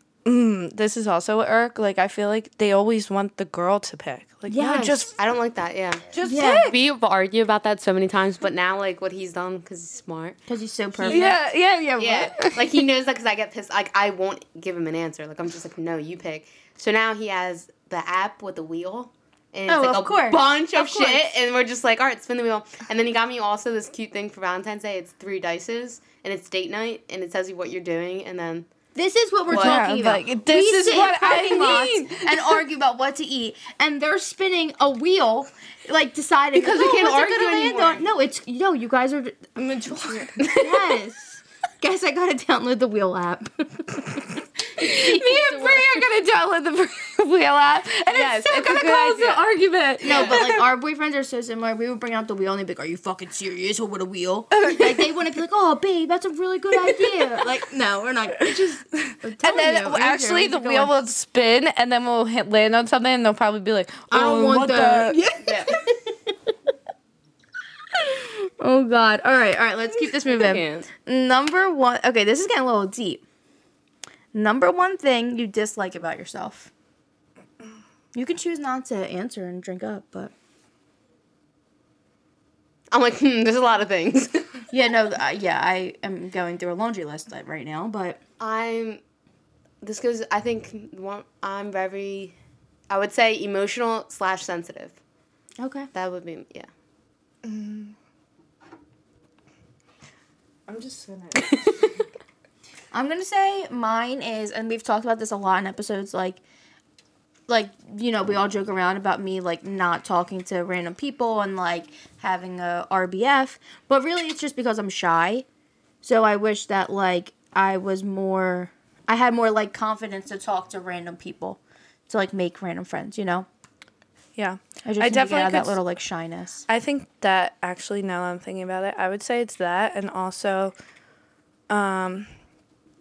mm, this is also a irk. Like I feel like they always want the girl to pick. Like yeah, Yes. just I don't like that. Yeah. just Yeah. pick. We have argued about that so many times, but now like what he's done because he's smart. Because he's so perfect. Yeah, yeah, yeah. Yeah, what? like he knows that because I get pissed. Like I won't give him an answer. Like I'm just like, no, you pick. So now he has the app with the wheel. And it's Oh, like of a course. bunch of, Of course. shit, and we're just like, all right, spin the wheel. And then he got me also this cute thing for Valentine's Day. It's three dices, and it's date night, and it tells you what you're doing, and then This is what we're What? talking Yeah, about. like, this we is sit in what I parking lots mean. and argue about what to eat, and they're spinning a wheel, like deciding Because we "Oh, can't what's it argue gonna land anymore." on?" No, it's no. You guys are Mature. yes. Guess I gotta download the wheel app. Me and Brie are gonna download the Brie wheel app, and Yes, it's still it's a gonna good cause idea. an argument. No, but like our boyfriends are so similar. We would bring out the wheel and they'd be like, "Are you fucking serious? Or what a wheel!" like they wouldn't be like, "Oh, babe, that's a really good idea." Like, no, we're not. We're just. And And then actually, the wheel will spin, and then we'll hit, land on something, and they'll probably be like, I "Oh, don't want, that. yeah, Oh God! All right, all right. Let's keep this moving. Yeah. Number one. Okay, this is getting a little deep. Number one thing you dislike about yourself. You can choose not to answer and drink up, but I'm like, hmm, there's a lot of things. yeah, no, uh, yeah, I am going through a laundry list like, right now, but I'm. This goes. I think one, I'm very. I would say emotional slash sensitive. okay. That would be yeah. I'm just gonna. I'm gonna say mine is, and we've talked about this a lot in episodes, like, like you know, we all joke around about me like not talking to random people and like having a RBF, but really it's just because I'm shy. So I wish that like I was more, I had more like confidence to talk to random people, to like make random friends, you know. Yeah, I I just need to get definitely out of that could- little like shyness. I think that actually now that I'm thinking about it, I would say it's that and also um